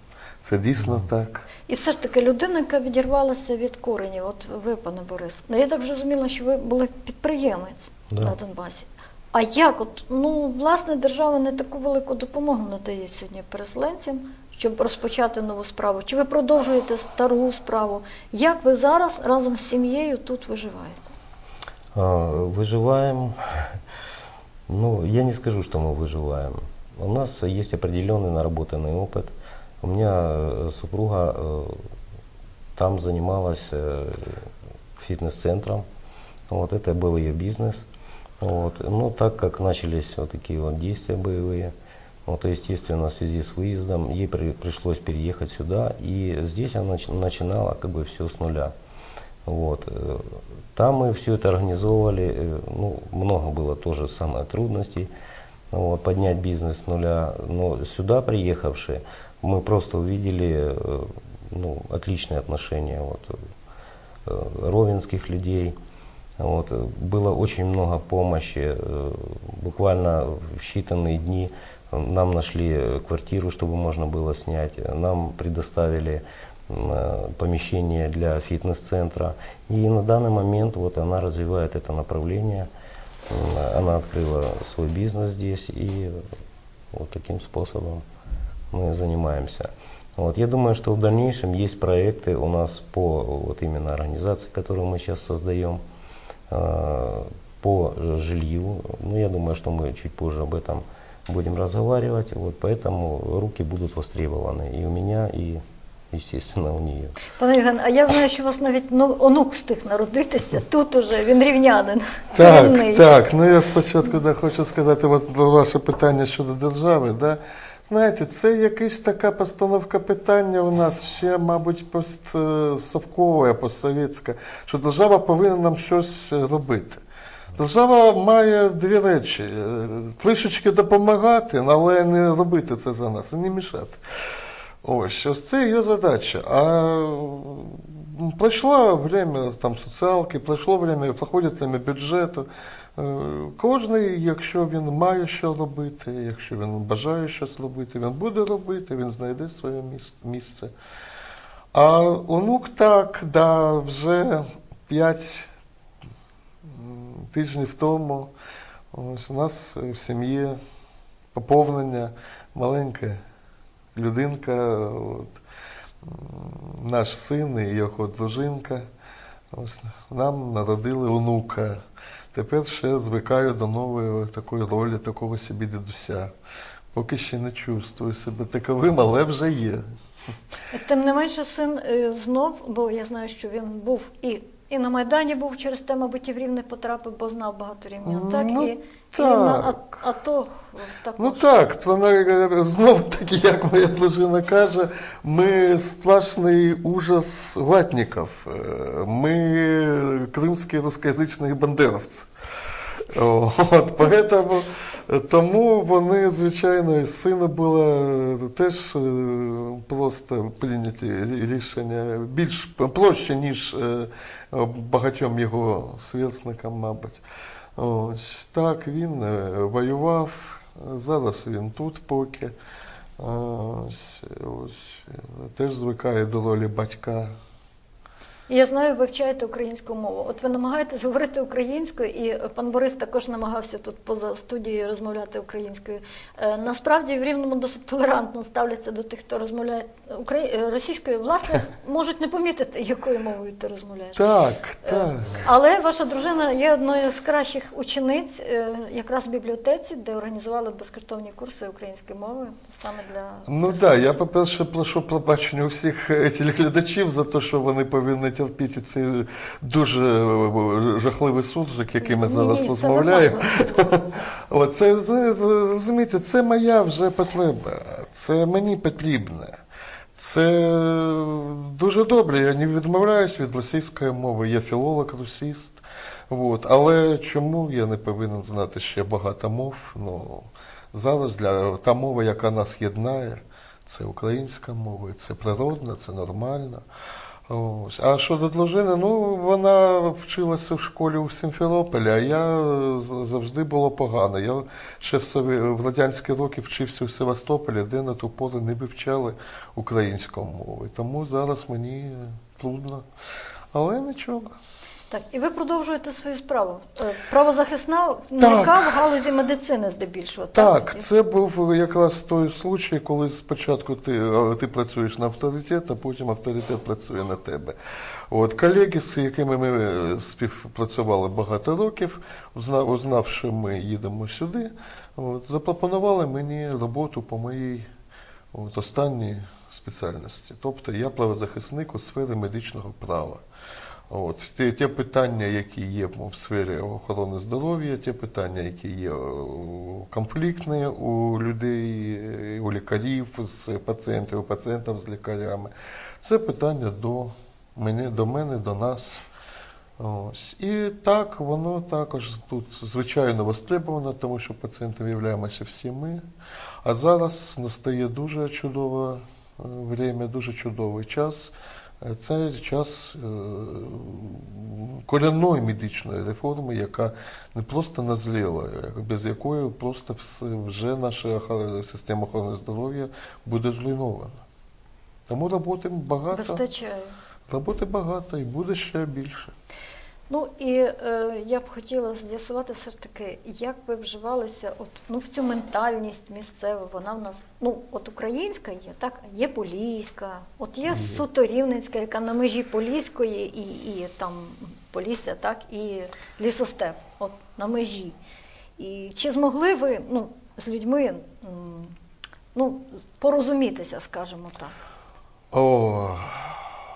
Це дійсно так. І все ж таки людина, яка відірвалася від коренів, от ви, пане Борис, ну я так зрозуміла, що ви були підприємець Да. на Донбасі. А як от ну власне держава не таку велику допомогу надає сьогодні переселенцям, щоб розпочати нову справу? Чи ви продовжуєте стару справу? Як ви зараз разом з сім'єю тут виживаете? Виживаємо. Ну, я не скажу, що ми виживаємо. У нас є определенний наработаний опит. У мене е, супруга е, там займалася е, фітнес-центром. Вот это был ее бизнес. Вот. Ну, так как начались вот такие вот действия боевые, вот, то, естественно, в связи с выездом ей при- пришлось переехать сюда, и здесь она нач- начинала как бы все с нуля. Вот. Там мы все это организовывали, э, ну, много было тоже самое трудностей, вот, поднять бизнес с нуля. Но сюда приехавшие, мы просто увидели э, ну, отличные отношения вот, э, ровенских людей. Вот, было очень много помощи. э, Буквально в считанные дни нам нашли квартиру, чтобы можно было снять. Нам предоставили э, помещение для фитнес-центра. И на данный момент вот она развивает это направление. Она открыла свой бизнес здесь и вот таким способом мы занимаемся. Вот, я думаю, что в дальнейшем есть проекты у нас по вот именно организации, которую мы сейчас создаем, Э, по жилью. Ну, я думаю, что мы чуть позже об этом будем разговаривать. Вот, поэтому руки будут востребованы и у меня, и Естественно, у нее. Пане Євген, а я знаю, що у вас навіть ну, онук встиг народитися. Тут уже він рівнянин. Так, так. Ну я спочатку да, хочу сказати вас ваше питання щодо держави. Да? Знаєте, це якась така постановка питання у нас ще, мабуть, постсовкова, постсовєтська, що держава повинна нам щось робити. Держава має дві речі: трішечки допомагати, але не робити це за нас і не мішати. Ось, ось це її задача. А пройшло время там соціалки, пройшло время, проходить время бюджету. Е, Кожний, якщо він має що робити, якщо він бажає щось робити, він буде робити, він знайде своє місце. А онук так, да, вже 5 тижнів тому ось у нас в сім'ї поповнення маленьке людинка, от, наш син і його дружинка. Ось нам народили онука. Тепер ще звикаю до нової такої ролі, такого собі дідуся. Поки ще не чувствую себе таковим, але вже є. Тим не менше, син е, знов, бо я знаю, що він був і, і на Майдані був через те, мабуть, і в Рівне потрапив, бо знав багато рівнян. Так, Ну, і, і на так. А- АТО також. Ну так, знову таки, як моя дружина каже, ми страшний ужас ватників. Е, Ми кримські рускоязичні бандеровці. От, поэтому, тому вони, звичайно, і сина було теж е, просто прийняті рішення більш площі, ніж е, багатьом його сверстникам, мабуть. Ось так він е, воював. Зараз він тут поки. Ось, ось, теж звикає до ролі батька. Я знаю, ви вивчаєте українську мову. От ви намагаєтесь говорити українською, і пан Борис також намагався тут поза студією розмовляти українською. Е, Насправді в рівному досить толерантно ставляться до тих, хто розмовляє украї... е, російською. Власне, можуть не помітити, якою мовою ти розмовляєш. Так, Е, так. Але ваша дружина є одною з кращих учениць е, якраз в бібліотеці, де організували безкоштовні курси української мови саме для Ну так, я, по-перше, прошу пробачення у всіх е, телеглядачів за те, що вони повинні терпіти цей дуже е, жахливий суржик, який ми зараз розмовляємо. нормально. Це, з- з- розумієте, це моя вже потреба, це мені потрібне. Це дуже добре. Я не відмовляюсь від російської мови, я філолог, русіст. От. Але чому я не повинен знати ще багато мов? Ну, зараз для та мова, яка нас єднає, це українська мова, це природна, це нормально. Ось. А щодо дружини, ну вона вчилася в школі у Сімферополі, а я е, завжди було погано. Я ще в, собі в радянські роки вчився у Севастополі, де на ту пору не вивчали українську мову. Тому зараз мені трудно. Але нічого. Так, і ви продовжуєте свою справу. Е, Правозахисна наука в галузі медицини здебільшого. Так, це був якраз той случай, коли спочатку ти, е, ти працюєш на авторитет, а потім авторитет працює на тебе. От колеги, з якими ми е, співпрацювали багато років, узна- узнав, що ми їдемо сюди, от, запропонували мені роботу по моїй от, останній спеціальності. Тобто я правозахисник у сфері медичного права. От, ті, ті питання, які є в сфері охорони здоров'я, ті питання, які є е, конфліктні у людей, е, у лікарів з пацієнтів, у пацієнтів з лікарями, це питання до мене, до мене, до нас. Ось. І так, воно також тут звичайно востребовано, тому що пацієнтами являємося всі ми. А зараз настає дуже чудове е, время, дуже чудовий час. Це час е, корінної медичної реформи, яка не просто назріла, без якої просто вже наша система охорони здоров'я буде зруйнована. Тому роботи багато, Вистачає. роботи багато і буде ще більше. Ну і е, я б хотіла з'ясувати все ж таки, як ви вживалися от, ну, в цю ментальність місцеву. Вона в нас, ну, от українська є, так, є поліська, от є суто рівненська, яка на межі поліської і, і там Полісся, так, і лісостеп, от на межі. І чи змогли ви ну, з людьми ну, порозумітися, скажімо так? О,